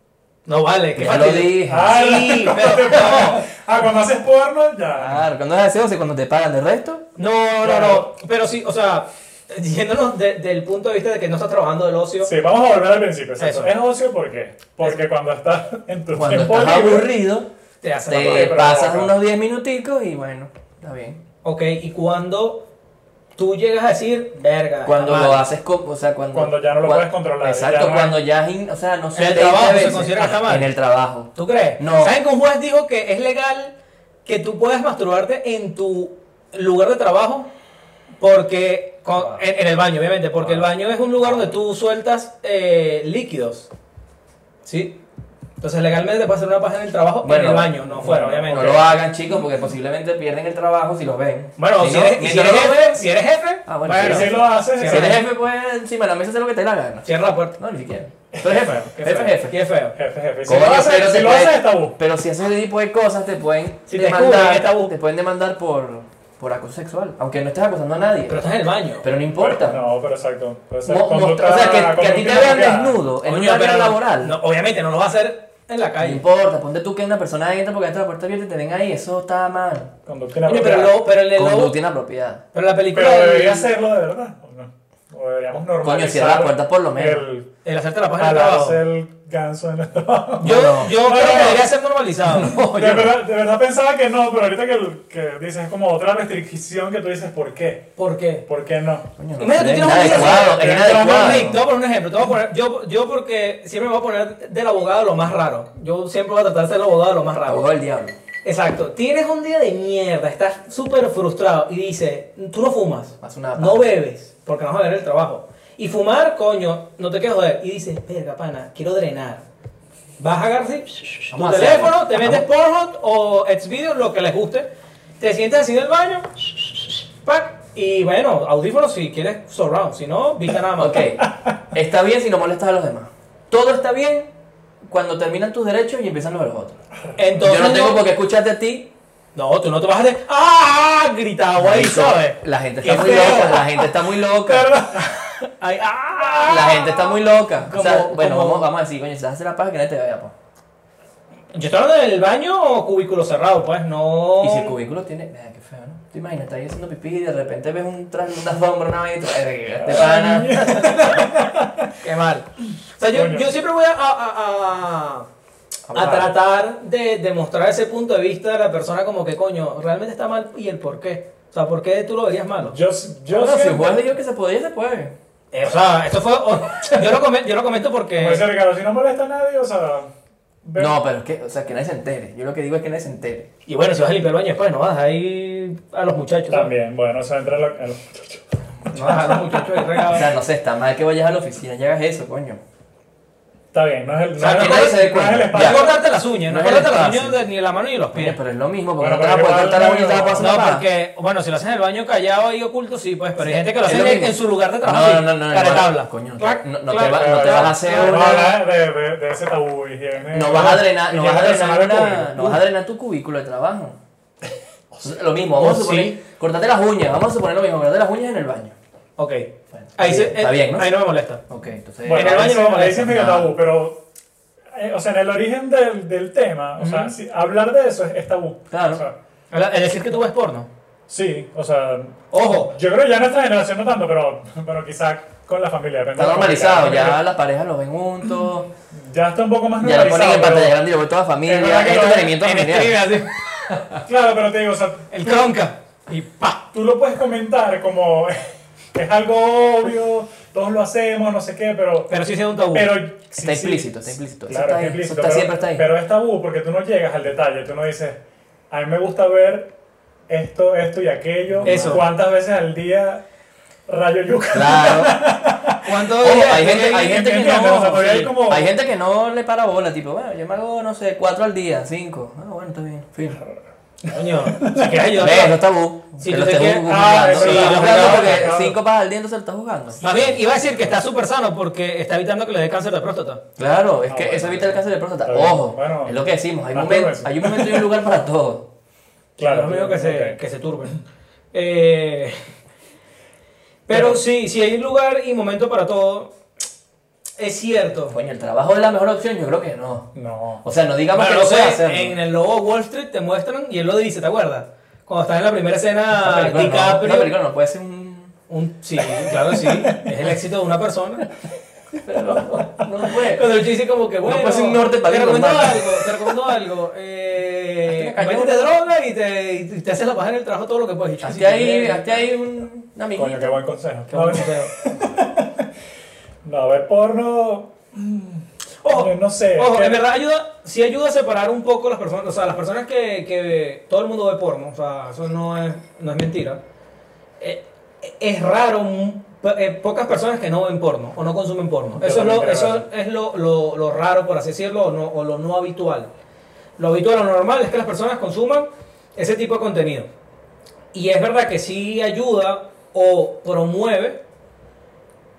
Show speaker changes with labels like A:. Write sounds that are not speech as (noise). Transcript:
A: No vale, que
B: Ya lo
A: fastidio.
B: dije.
C: Ah,
A: Sí,
C: la- (laughs)
A: pero no.
C: Ah, cuando haces porno, ya.
B: Claro, cuando es así, o sea, cuando te pagan de resto.
A: No, no,
C: Claro.
A: no. Pero sí, o sea, yéndonos de- del punto de vista de que no estás trabajando del ocio.
C: Sí, vamos a volver al principio. exacto.
A: Eso.
C: ¿Es ocio por qué? Porque cuando estás en tu (laughs)
B: Cuando
C: tiempo
B: estás
C: libre-
B: aburrido,
A: Te hace la
B: te
A: paja.
C: pero
B: pasas
C: bueno.
B: unos 10 minuticos y bueno, está bien.
A: Ok, y cuando tú llegas a decir, verga.
B: Cuando
A: está
B: lo
A: mal.
B: haces, co- o sea, cuando...
C: Cuando ya no lo
B: cuan-
C: puedes controlar,
B: Exacto,
C: ya no-
B: cuando ya es, in- o sea, no sé,
A: En el
B: 20
A: trabajo se
B: veces.
A: considera que está mal.
B: En el trabajo.
A: ¿Tú crees?
B: No.
A: ¿Saben que un juez dijo que es legal que tú puedas masturbarte en tu lugar de trabajo? Porque. con-
B: Wow.
A: en, en el baño, obviamente, porque el
B: Wow.
A: baño es un
B: Ah.
A: lugar donde tú sueltas eh, líquidos. ¿Sí? Entonces, legalmente te puedes hacer una paja en el trabajo, en
B: Bueno,
A: el baño, no fuera,
C: bueno,
A: obviamente.
B: No lo hagan, chicos, porque posiblemente pierden el trabajo si los ven.
A: Bueno, si,
B: no-
A: eres, y si
B: mientras
A: eres
B: no lo
A: jefe,
B: ves,
A: si eres jefe,
B: Ah, bueno,
C: Y
B: Claro.
C: si lo haces,
A: Sí,
B: si eres
A: sí.
B: jefe, pues encima de la mesa hacer lo que te dé la gana.
A: cierra la puerta.
B: No, ni siquiera. Tú eres jefe,
A: Qué
B: jefe,
A: feo,
B: jefe.
A: Qué feo.
C: jefe, jefe. Si
B: Coño,
C: lo haces,
B: pero
C: si
B: te
C: lo
B: puede-
C: haces, es tabú.
B: Pero si haces ese tipo de cosas, te pueden
A: Si te
B: demandar.
A: descubren, es tabú.
B: te pueden demandar por, por acoso sexual. Aunque no estés acosando a nadie.
A: Pero
B: Pero,
A: estás en el baño.
B: no importa.
C: No, pero exacto. Puede ser
B: Mo-
C: conducta-
B: mostra- o sea, que, que a ti te
C: conducta
B: vean
C: inapropiada.
B: desnudo en
A: Coño,
B: un área
A: pero no-
B: laboral. Mm.
A: no,
B: No,
A: obviamente no lo vas a hacer en la calle.
B: importa, ponte tú que una persona entra porque entra la puerta abierta y te ven ahí, eso está mal.
C: Conducta
A: Coño,
C: inapropiada.
A: pero, lo- pero, el- el-
B: Conducta inapropiada.
A: pero la película.
C: Pero
A: del-
C: debería hacerlo de verdad. ¿o no? O deberíamos normalizar.
B: cierra la puerta por lo menos.
C: El,
A: El hacerte la paja en el trabajo.
C: jalarse el ganso en el
B: (laughs)
C: trabajo.
A: Yo,
B: No.
A: yo
C: No,
A: creo
C: no,
A: que
C: no.
A: debería ser
B: (laughs)
A: normalizado.
C: de, verdad, de verdad pensaba que no, pero ahorita que, que dices es como otra restricción que tú dices, ¿por qué?
A: ¿Por qué?
C: ¿Por qué no?
B: Coño, no,
A: Mira, tú
B: es
A: tienes un
B: inadecuado, es
C: video-
A: Nick, te voy
B: inadecuado.
A: a poner un ejemplo. Te voy a poner- yo, yo porque siempre me voy a poner del abogado lo más raro. Yo siempre voy a tratar de ser el abogado lo más raro.
B: Abogado del diablo.
A: Exacto. Tienes un día de mierda, estás súper frustrado y dices, tú no fumas,
B: Haz una
A: no
B: paja.
A: bebes, porque no vas a ver el trabajo. Y fumar, coño, no te quieres joder. Y dices, verga, pana, quiero drenar. Vas a agarrar así, tu
B: Vamos a
A: teléfono,
B: hacerlo.
A: te metes Pornhub o Xvideos, lo que les guste. Te sientes así en el baño, pack, y bueno, audífonos si quieres surround, si no, vista nada más.
B: Ok, está bien si no molestas a los demás. Todo está bien cuando terminan tus derechos y empiezan los de los otros.
A: Entonces,
B: Yo no tengo por qué escucharte a ti.
A: No, tú no te vas a hacer ¡Ah! Gritado ahí,
B: Marico,
A: ¿sabes?
B: La gente
A: Qué
B: está muy
A: feo.
B: loca, la gente está muy
A: (laughs)
B: loca.
A: Ay, ¡ah!
B: La gente está muy loca. O sea,
A: Como-
B: bueno,
A: como-
B: vamos, vamos a decir, coño, si vas a hacer la paja, que nadie te vea, po.
A: Yo estoy hablando del baño o cubículo cerrado, pues no.
B: Y si el cubículo tiene. Mira, qué feo, ¿no? Te imaginas, estás ahí haciendo pipí y de repente ves un tras, una sombra, una vez y tú, "Verga, este pana".
A: Qué mal. O sea, yo,
C: Coño.
A: yo siempre voy a, a- a- a- a
B: Abogado.
A: tratar de, de mostrar ese punto de vista de la persona como que, coño, realmente está mal y el por qué. O sea, ¿por qué tú lo verías malo?
C: Yo, yo
B: Bueno, si el
C: siento-
B: juez dijo que se podía, se puede.
A: Eh, o sea, esto fue... yo, lo comento, yo lo comento porque...
C: Como dice Ricardo, si no molesta a nadie, o sea. ve-
B: No, pero es que, o sea, que nadie se entere. Yo lo que digo es que nadie se entere.
A: Y bueno, si vas a limpiar el baño después, no vas ahí a los muchachos. ¿sabes?
C: También, bueno, eso entra en lo- en lo-
A: No vas a los muchachos ahí
B: O
A: regados.
B: sea, no sé, está mal que vayas a la oficina y hagas eso, coño.
C: Está bien, no es el,
B: sea,
C: no es
B: que
C: el-
B: nadie se dé
C: no es el
B: cuenta.
A: No es
C: espacio.
A: cortarte las uñas, no es
B: No es
A: cortarte las
B: fácil.
A: uñas de- ni la mano ni los
B: Mira,
A: pies.
B: pero es lo mismo, porque
C: Bueno,
B: no te
C: pero
B: vas a poder
C: igual
B: cortar la uña y
C: no-
B: te vas a pasar
A: No,
B: la paja.
A: porque, bueno, si lo haces en el baño callado y oculto, sí, pues, pero hay gente que lo
B: Es
A: hace
B: lo
A: en,
B: mismo.
A: en su lugar de trabajo.
B: No,
A: así,
B: no, no, no.
A: cara de
B: no,
A: tabla.
B: Coño, no
A: Clac,
B: te- no, no te,
A: clac.
B: va- no te vas a hacer
C: No,
B: una.
C: habla de, de- de ese tabú higiene-
B: No vas a drenar, no
C: higiene
B: vas a drenar,
C: personal del
B: una-
C: público.
B: no vas a drenar tu cubículo de
A: (laughs)
B: trabajo. Lo mismo, vamos a
A: Oh,
B: suponer,
A: sí.
B: cortate las uñas, vamos a suponer lo mismo, cortate las uñas en el baño.
A: Ok.
B: Bueno, está
A: Ahí, se-
B: bien, está
A: eh,
B: bien, ¿no?
A: ahí no me molesta.
B: Ok, entonces. eh,
C: Bueno,
A: en el baño no
C: ahí sí-
A: me
C: ahí sí me queda
B: molesta.
C: tabú, pero. eh, o sea, en el origen del, del tema, o sea, si- hablar de eso es, es tabú.
B: Claro.
C: O sea,
A: Ahora, Es decir, que tú ves porno.
C: sí, o sea.
A: Ojo.
C: Yo creo que ya nuestra generación no tanto, pero, pero quizás con la familia. depende
B: Está
C: de la familia.
B: normalizado, ya las parejas lo ven juntos,
C: Ya está un poco más
B: ya lo
C: normalizado.
B: ponen en pantalla
C: pero-
B: grande y lo ve toda la
C: Es verdad
B: familia,
C: que
B: es
C: lo ven
B: entretenimiento
A: En
B: familiar.
A: streaming,
C: Claro, pero te digo, o sea,
A: así, El cronca. Y pa.
C: tú lo puedes comentar como (laughs) es algo obvio, todos lo hacemos, no sé qué, pero.
A: Pero sí es un tabú.
C: pero sí, sí.
B: Está implícito, está implícito. Eso
C: Claro,
B: está
C: es
B: ahí, eso
C: implícito,
B: está-
C: pero-
B: siempre está ahí.
C: Pero es tabú porque tú no llegas al detalle, tú no dices, a mí me gusta ver esto, esto y aquello.
A: Eso.
C: ¿Cuántas veces al día rayo yuca?
B: Claro.
A: ¿Cuánto
B: Ojo,
A: días
B: hay
A: te
B: gente,
A: llega?
B: hay gente que
C: entiendo, o sea, todavía hay
B: no.
C: como-
B: Hay gente que no le para bola, tipo, bueno, yo me hago, no sé, cuatro al día, cinco. Ah, bueno, está bien. Fin.
A: Coño, si quieres ayudar.
B: Ves, no es tabú.
A: Si
B: que
A: tú
B: lo
A: te
B: estés
A: quieres-
B: ju-
C: Ah,
B: jugando.
C: es
B: Sí,
C: verdad,
B: lo
C: es
B: jugando
C: verdad,
B: porque
C: claro. Ah,
B: cinco pajas al día entonces lo estás jugando.
A: Más bien, iba a decir que está súper sano porque está evitando que le dé cáncer de próstata.
B: Claro, es
C: Ah,
B: que
C: bueno.
B: eso evita el cáncer de próstata.
C: Está bien.
B: Ojo,
C: Bueno, Ah,
B: es lo que decimos. Hay,
C: más
B: momen-
C: progreso.
B: hay un momento y un lugar para todo.
A: Claro, amigo que se,
C: ok.
A: que se turben. Eh, pero sí, si hay lugar y momento para todo, es cierto.
B: Coño, el trabajo es la mejor opción, yo creo que no.
C: (laughs) No.
B: O sea, no digamos
A: Bueno,
B: que
A: no
B: no puede
A: sé,
B: hacerlo.
A: en el lobo Wall Street te muestran y él lo dice, ¿te acuerdas? Cuando está en la
B: Una
A: primera escena,
B: película no,
A: Ah, DiCaprio.
B: una película no puede ser un.
A: un- sí, claro, que sí. Es el éxito de una persona.
B: Pero no, no puede.
A: Cuando el chico dice como que, bueno,
B: puede ser un norte para
A: te
B: ir
A: recomiendo
B: normal.
A: algo, te recomiendo algo. Eh,
B: Hazte una
A: métete droga y te, y te haces la paja en el trabajo todo lo que puedes. Y yo, sí,
B: Hazte ahí,
A: mierda.
B: hazte ahí un, una amiguita.
C: Coño, qué buen consejo.
A: Qué bueno, o
C: No,
A: sea,
C: no, ver porno.
A: Ojo,
C: no sé. es
A: Ojo,
C: que-
A: en verdad ayuda, sí ayuda a separar un poco las personas, o sea, las personas que, que todo el mundo ve porno, o sea, eso no es, no es mentira. Eh, es raro, mm, po- eh, pocas personas que no ven porno o no consumen porno. eso
C: Yo
A: es,
C: también
A: lo,
C: creo
A: eso es lo, lo- lo raro, por así decirlo, o, no- o lo no habitual. Lo habitual o normal es que las personas consuman ese tipo de contenido. Y es verdad que sí ayuda o promueve